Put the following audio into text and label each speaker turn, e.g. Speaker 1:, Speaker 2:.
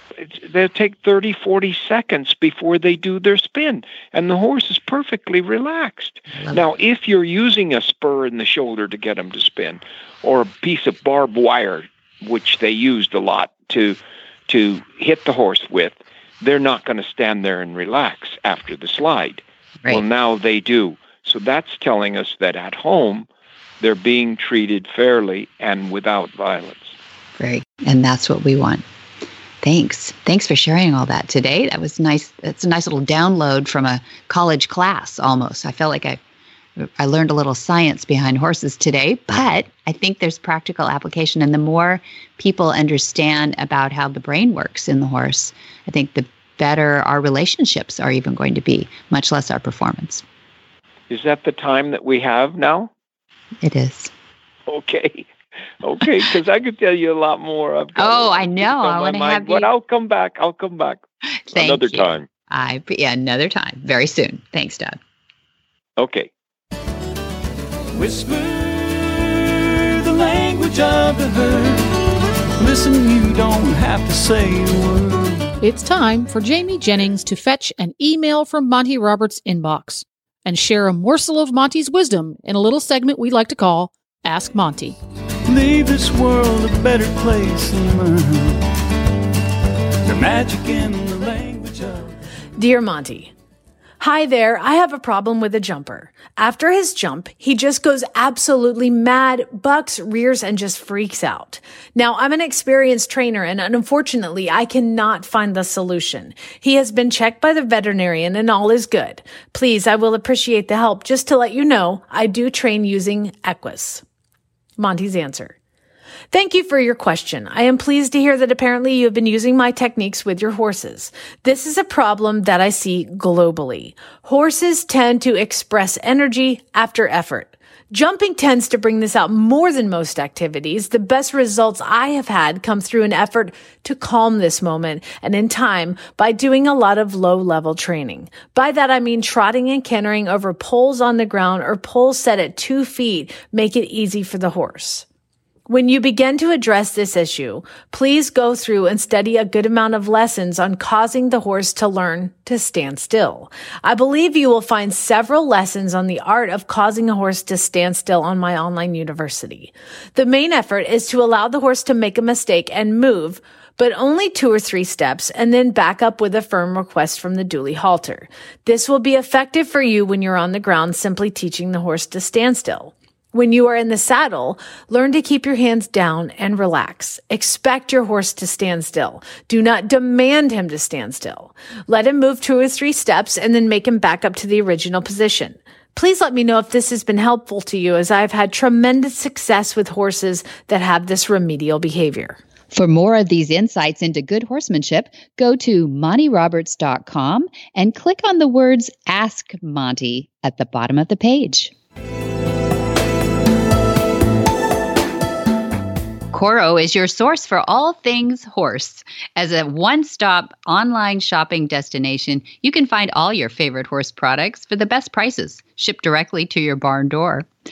Speaker 1: They'll take 30, 40 seconds before they do their spin, and the horse is perfectly relaxed. Now, if you're using a spur in the shoulder to get them to spin, or a piece of barbed wire, which they used a lot to to hit the horse with, they're not going to stand there and relax after the slide.
Speaker 2: Right.
Speaker 1: Well, now they do. So that's telling us that at home, they're being treated fairly and without violence.
Speaker 2: Great. And that's what we want. Thanks. Thanks for sharing all that today. That was nice. That's a nice little download from a college class almost. I felt like I I learned a little science behind horses today, but I think there's practical application and the more people understand about how the brain works in the horse, I think the better our relationships are even going to be, much less our performance.
Speaker 1: Is that the time that we have now?
Speaker 2: It is.
Speaker 1: Okay. Okay, because I could tell you a lot more. I've
Speaker 2: Oh, I know. I wanna
Speaker 1: mind,
Speaker 2: have
Speaker 1: But
Speaker 2: you-
Speaker 1: I'll come back. I'll come back
Speaker 2: Thank
Speaker 1: another
Speaker 2: you.
Speaker 1: time.
Speaker 2: I yeah, another time. Very soon. Thanks, Doug.
Speaker 1: Okay.
Speaker 3: Whisper the language of the herd. Listen, you don't have to say a word.
Speaker 4: It's time for Jamie Jennings to fetch an email from Monty Roberts' inbox and share a morsel of Monty's wisdom in a little segment we like to call Ask Monty.
Speaker 3: Leave this world a better place than mine. The magic in the language of.
Speaker 5: Dear Monty, Hi there, I have a problem with a jumper. After his jump, he just goes absolutely mad, bucks, rears, and just freaks out. Now, I'm an experienced trainer and unfortunately, I cannot find the solution. He has been checked by the veterinarian and all is good. Please, I will appreciate the help. Just to let you know, I do train using Equus. Monty's answer. Thank you for your question. I am pleased to hear that apparently you have been using my techniques with your horses. This is a problem that I see globally. Horses tend to express energy after effort. Jumping tends to bring this out more than most activities. The best results I have had come through an effort to calm this moment and in time by doing a lot of low level training. By that I mean trotting and cantering over poles on the ground or poles set at two feet make it easy for the horse. When you begin to address this issue, please go through and study a good amount of lessons on causing the horse to learn to stand still. I believe you will find several lessons on the art of causing a horse to stand still on my online university. The main effort is to allow the horse to make a mistake and move, but only two or three steps and then back up with a firm request from the dually halter. This will be effective for you when you're on the ground simply teaching the horse to stand still. When you are in the saddle, learn to keep your hands down and relax. Expect your horse to stand still. Do not demand him to stand still. Let him move two or three steps and then make him back up to the original position. Please let me know if this has been helpful to you as I've had tremendous success with horses that have this remedial behavior.
Speaker 2: For more of these insights into good horsemanship, go to montyroberts.com and click on the words Ask Monty at the bottom of the page. Corro is your source for all things horse. As a one stop online shopping destination, you can find all your favorite horse products for the best prices, shipped directly to your barn door.